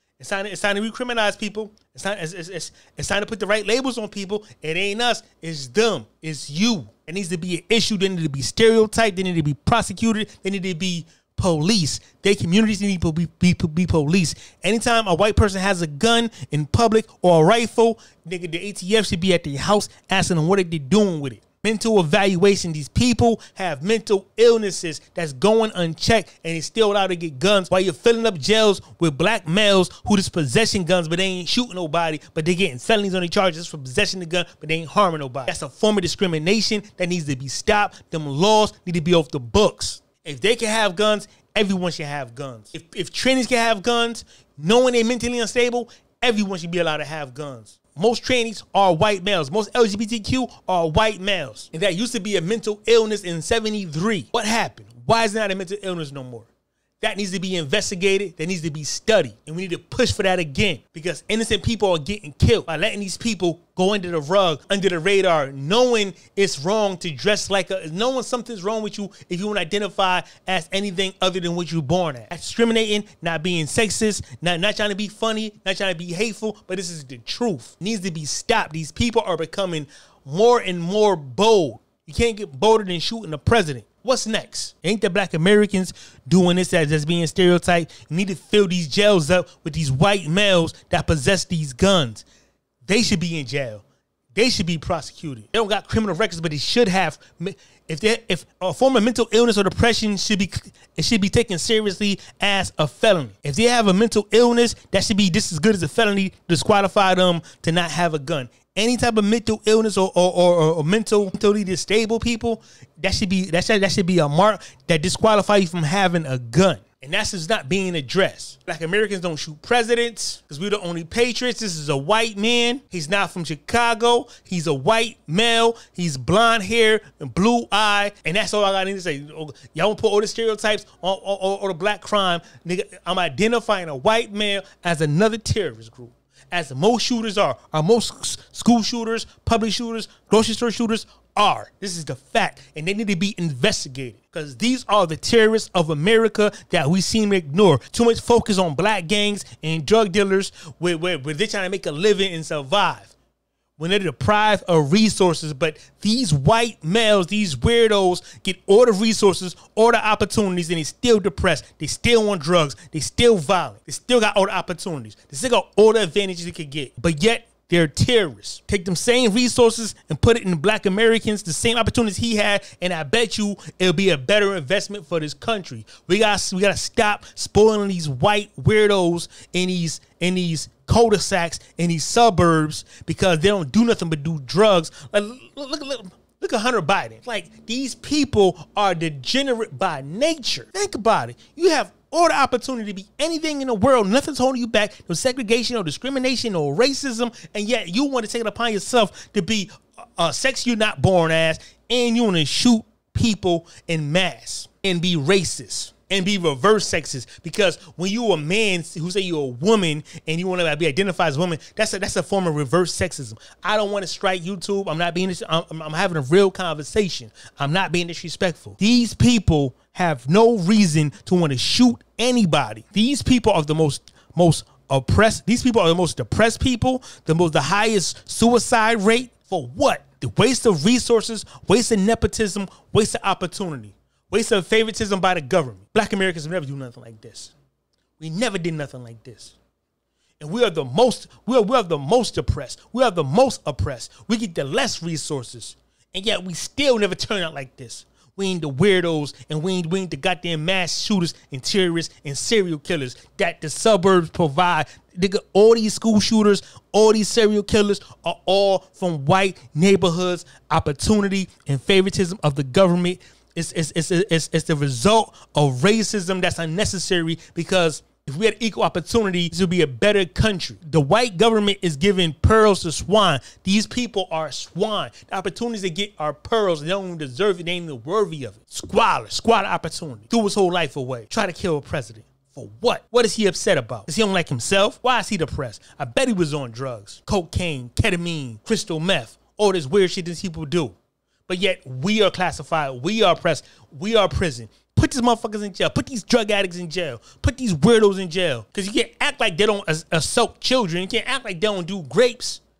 It's time, to, it's time to recriminalize people. It's time, it's, it's, it's, it's time to put the right labels on people. It ain't us, it's them, it's you. It needs to be an issue. They need to be stereotyped. They need to be prosecuted. They need to be police. Their communities need to be, be, be police. Anytime a white person has a gun in public or a rifle, nigga, the ATF should be at their house asking them what are they doing with it. Mental evaluation. These people have mental illnesses that's going unchecked and it's still allowed to get guns while you're filling up jails with black males who just possessing guns, but they ain't shooting nobody, but they getting felonies on their charges for possessing the gun, but they ain't harming nobody. That's a form of discrimination that needs to be stopped. Them laws need to be off the books. If they can have guns, everyone should have guns. If, if trainees can have guns, knowing they're mentally unstable, everyone should be allowed to have guns. Most trainees are white males. Most LGBTQ are white males. And that used to be a mental illness in 73. What happened? Why is it not a mental illness no more? That needs to be investigated. That needs to be studied. And we need to push for that again because innocent people are getting killed by letting these people go under the rug, under the radar, knowing it's wrong to dress like a, knowing something's wrong with you if you to identify as anything other than what you're born as. Discriminating, not being sexist, not, not trying to be funny, not trying to be hateful, but this is the truth. It needs to be stopped. These people are becoming more and more bold. You can't get bolder than shooting the president. What's next? Ain't the black Americans doing this as just being stereotyped? You need to fill these jails up with these white males that possess these guns. They should be in jail. They should be prosecuted. They don't got criminal records, but they should have. If they if a form of mental illness or depression should be it should be taken seriously as a felony. If they have a mental illness, that should be just as good as a felony. Disqualify them to not have a gun any type of mental illness or or, or, or mental mentally disabled people, that should be that should, that should be a mark that disqualify you from having a gun. And that's just not being addressed. Black Americans don't shoot presidents because we're the only patriots. This is a white man. He's not from Chicago. He's a white male. He's blonde hair and blue eye. And that's all I got to say. Oh, y'all want to put all the stereotypes on, on, on, on the black crime. Nigga, I'm identifying a white male as another terrorist group as most shooters are, are most school shooters, public shooters, grocery store shooters are. This is the fact, and they need to be investigated because these are the terrorists of America that we seem to ignore. Too much focus on black gangs and drug dealers where, where, where they're trying to make a living and survive when they're deprived of resources. But these white males, these weirdos, get all the resources, all the opportunities, and they still depressed. They still on drugs. They still violent. They still got all the opportunities. They still got all the advantages they could get. But yet they're terrorists. Take them same resources and put it in black Americans, the same opportunities he had, and I bet you it'll be a better investment for this country. We got we gotta stop spoiling these white weirdos in these in these cul-de-sacs in these suburbs because they don't do nothing but do drugs. Like look, look, look, look at Hunter Biden. Like these people are degenerate by nature. Think about it. You have or the opportunity to be anything in the world. Nothing's holding you back. No segregation or discrimination or racism. And yet you want to take it upon yourself to be a sex you're not born as. And you want to shoot people in mass and be racist and be reverse sexist because when you a man who say you're a woman and you want to be identified as a woman, that's a that's a form of reverse sexism. I don't want to strike YouTube. I'm not being. I'm, I'm having a real conversation. I'm not being disrespectful. These people have no reason to want to shoot anybody. These people are the most most oppressed. These people are the most depressed people. The most the highest suicide rate for what? The waste of resources, waste of nepotism, waste of opportunity. Waste of favoritism by the government. Black Americans never do nothing like this. We never did nothing like this. And we are the most, we are, we are the most oppressed. We are the most oppressed. We get the less resources. And yet we still never turn out like this. We ain't the weirdos and we ain't, we ain't the goddamn mass shooters and terrorists and serial killers that the suburbs provide. Nigga, all these school shooters, all these serial killers are all from white neighborhoods, opportunity and favoritism of the government it's, it's, it's, it's, it's the result of racism that's unnecessary because if we had equal opportunity, this would be a better country. The white government is giving pearls to swine. These people are swine. The opportunities they get are pearls. They don't even deserve it. They ain't even worthy of it. Squalor, squalor opportunity. Threw his whole life away. Try to kill a president. For what? What is he upset about? Is he don't like himself? Why is he depressed? I bet he was on drugs. Cocaine, ketamine, crystal meth, all this weird shit these people do. But yet we are classified, we are oppressed, we are prison. Put these motherfuckers in jail. Put these drug addicts in jail. Put these weirdos in jail. Because you can't act like they don't assault children. You can't act like they don't do grapes.